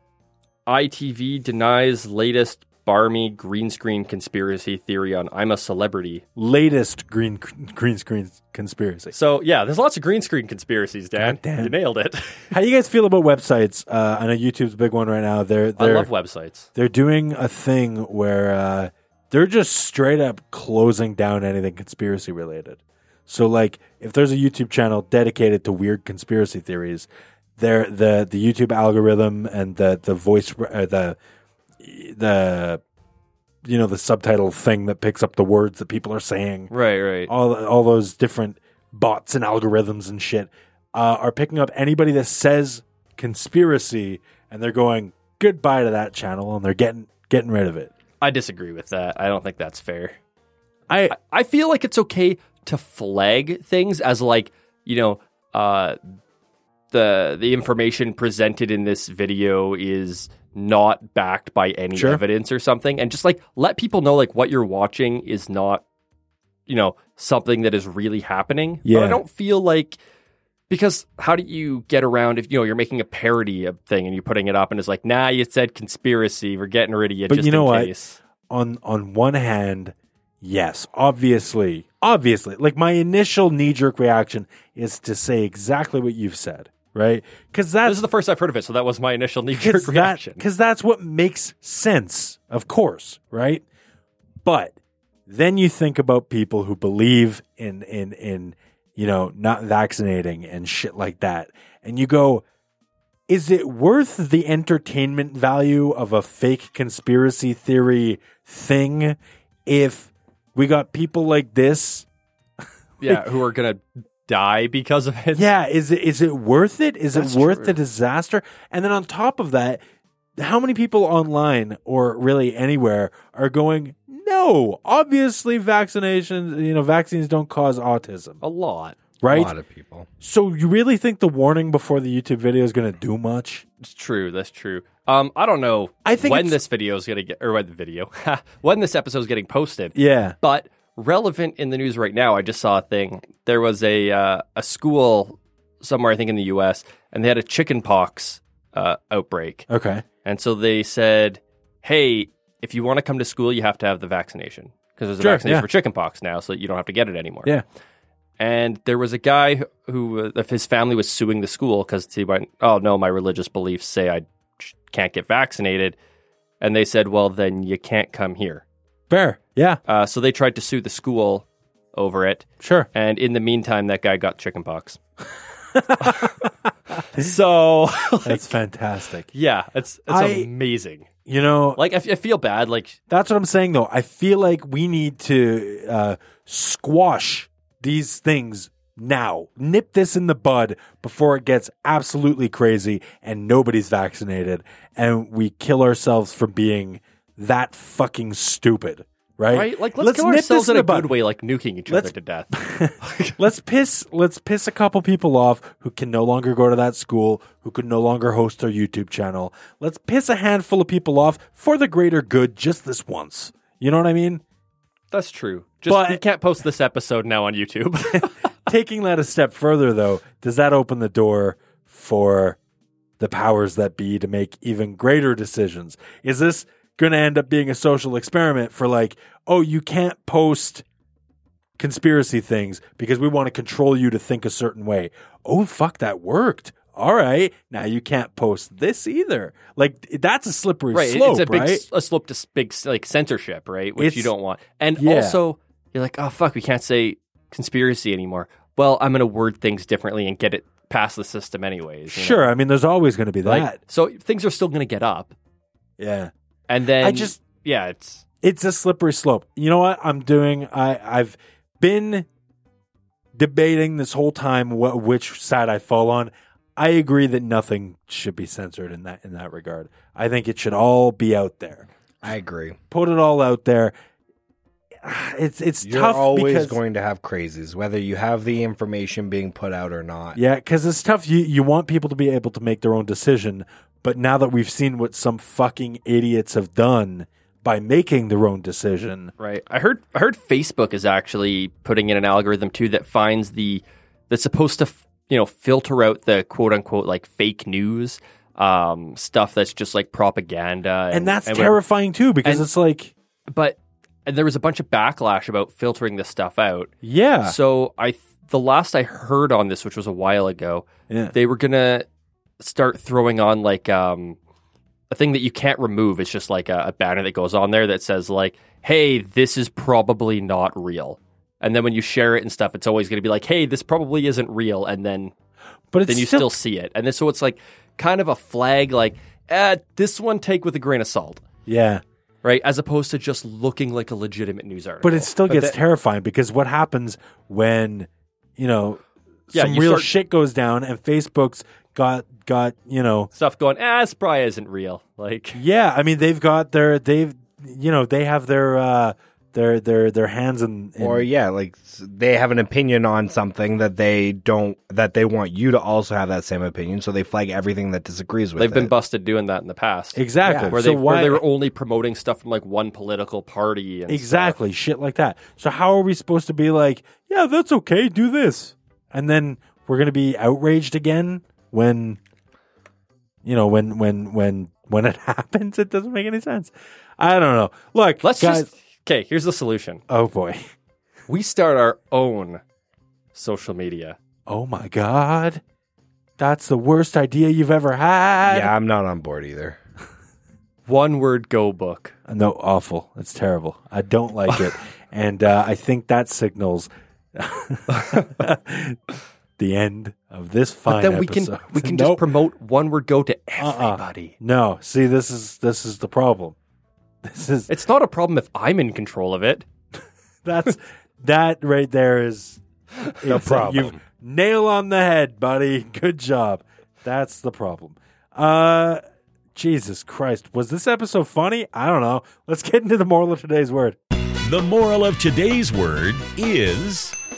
ITV denies latest barmy green screen conspiracy theory on I'm a celebrity. Latest green green screen conspiracy. So yeah, there's lots of green screen conspiracies, Dan. God damn. You nailed it. How do you guys feel about websites? Uh, I know YouTube's a big one right now. They're I they're love websites. they're doing a thing where uh, they're just straight up closing down anything conspiracy related. So like if there's a YouTube channel dedicated to weird conspiracy theories, there the the YouTube algorithm and the the voice uh, the the you know the subtitle thing that picks up the words that people are saying Right, right. all all those different bots and algorithms and shit uh, are picking up anybody that says conspiracy, and they're going goodbye to that channel, and they're getting getting rid of it. I disagree with that. I don't think that's fair. I I- I feel like it's okay to flag things as like you know uh, the the information presented in this video is not backed by any Sure. evidence or something, and just like let people know like what you're watching is not you know something that is really happening. But Yeah. I don't feel like. Because how do you get around if you know you're making a parody of thing and you're putting it up and it's like, nah, you said conspiracy, we're getting rid of you But just you know in what? case. on on one hand, yes, obviously, obviously, like my initial knee jerk reaction is to say exactly what you've said, right? Because that's This is the first I've heard of it, so that was my initial knee Because jerk reaction. that's what makes sense, of course, right? But then you think about people who believe in in in you know not vaccinating and shit like that, and you go, is it worth the entertainment value of a fake conspiracy theory thing if we got people like this yeah, who are gonna die because of it. Yeah, is it is it worth it? Is That's it worth true. the disaster? And then on top of that, how many people online or really anywhere are going, "No, obviously vaccinations, you know, vaccines don't cause autism." a lot. A Right? lot of people. So you really think the warning before the YouTube video is going to do much? It's true. That's true. Um, I don't know. I think when it's- this video is gonna get, or when the video, when this episode is getting posted. Yeah. But relevant in the news right now, I just saw a thing. There was a uh, a school somewhere, I think in the U.S., and they had a chickenpox uh, outbreak, Okay. and so they said, "Hey, if you want to come to school, you have to have the vaccination because there's a Sure, vaccination yeah. for chickenpox now, so you don't have to get it anymore." Yeah. and there was a guy who- who uh, if his family was suing the school because he went oh no my religious beliefs say i sh- can't get vaccinated and they said well then you can't come here Fair. Yeah. uh, so they tried to sue the school over it Sure. and in the meantime that guy got chickenpox so That's fantastic. yeah it's, it's I- amazing You know, like I, f- I feel bad like That's what I'm saying, though. I feel like we need to uh, squash these things now. Nip this in the bud before it gets absolutely crazy and nobody's vaccinated and we kill ourselves for being that fucking stupid, right? right like let's, kill nip ourselves this in the a bud. good way like nuking each Let's- other to death Let's piss let's piss a couple people off who can no longer go to that school, who can no longer host their YouTube channel. Let's piss a handful of people off for the greater good just this once. You know what I mean? that's true just But- we can't post this episode now on youtube taking that a step further though does that open the door for the powers that be to make even greater decisions is this going to end up being a social experiment for like oh you can't post conspiracy things because we want to control you to think a certain way oh fuck that worked all right, now you can't post this either. Like that's a slippery right. it- slope, it's a big right? s- a slope to s- big s- like censorship, right? Which you It's- don't want. And yeah. also, you're like, oh fuck, we can't say conspiracy anymore. Well, I'm gonna word things differently and get it past the system anyways. you know? Sure, I mean, there's always going to be Like, that. so things are still gonna get up, Yeah, and then I just yeah, it's it's a slippery slope. You know what I'm doing? I I've been debating this whole time what which side I fall on. I agree that nothing should be censored in that in that regard. I think it should all be out there. I agree. Put it all out there. It's it's You're tough always because going to have crazies, whether you have the information being put out or not. yeah, because it's tough. You you want people to be able to make their own decision, but now that we've seen what some fucking idiots have done by making their own decision, Right. I heard I heard Facebook is actually putting in an algorithm too that finds the that's supposed to f- you know filter out the quote unquote like fake news um stuff that's just like propaganda and that's whatever. terrifying too. Because And- it's like But and there was a bunch of backlash about filtering this stuff out. yeah, So I th- the last I heard on this which was a while ago, yeah. they were going to start throwing on like um a thing that you can't remove. It's just like a, a banner that goes on there that says like, "Hey, this is probably not real." And then when you share it and stuff, it's always going to be like, "Hey, this probably isn't real." And then But it's then you still, see it. And then so it's like kind of a flag like, "Uh, this one take with a grain of salt." yeah. Right? As opposed to just looking like a legitimate news article. But it still But gets that- terrifying because what happens when you know Yeah, some you real start- shit goes down and Facebook's got got you know stuff going, "Ah, this probably isn't real." Like yeah I mean they've got their they've you know they have their uh their their their hands in, in Or yeah, like s- they have an opinion on something that they don't that they want you to also have that same opinion, so they flag everything that disagrees with they've been it. busted doing that in the past. exactly Yeah, where so they why where they were only promoting stuff from like one political party and exactly shit like that so how are we supposed to be like yeah that's okay do this and then we're gonna be outraged again when you know when when when when it happens it doesn't make any sense i don't know look stuff. Let's guys, just okay. Here's the solution: oh boy we start our own social media. oh my god that's the worst idea you've ever had Yeah, I'm not on board either. One word go book. no awful it's terrible i don't like it and uh, i think that signals the end of this But fine then we can episode. we can Nope. just promote one word go to Uh-uh. everybody. No, see, this is this is the problem. This is It's not a problem if I'm in control of it. that's that right there is the problem. nail on the head, buddy. Good job. That's the problem. Uh, Jesus Christ, was this episode funny? I don't know. Let's get into the moral of today's word. The moral of today's word is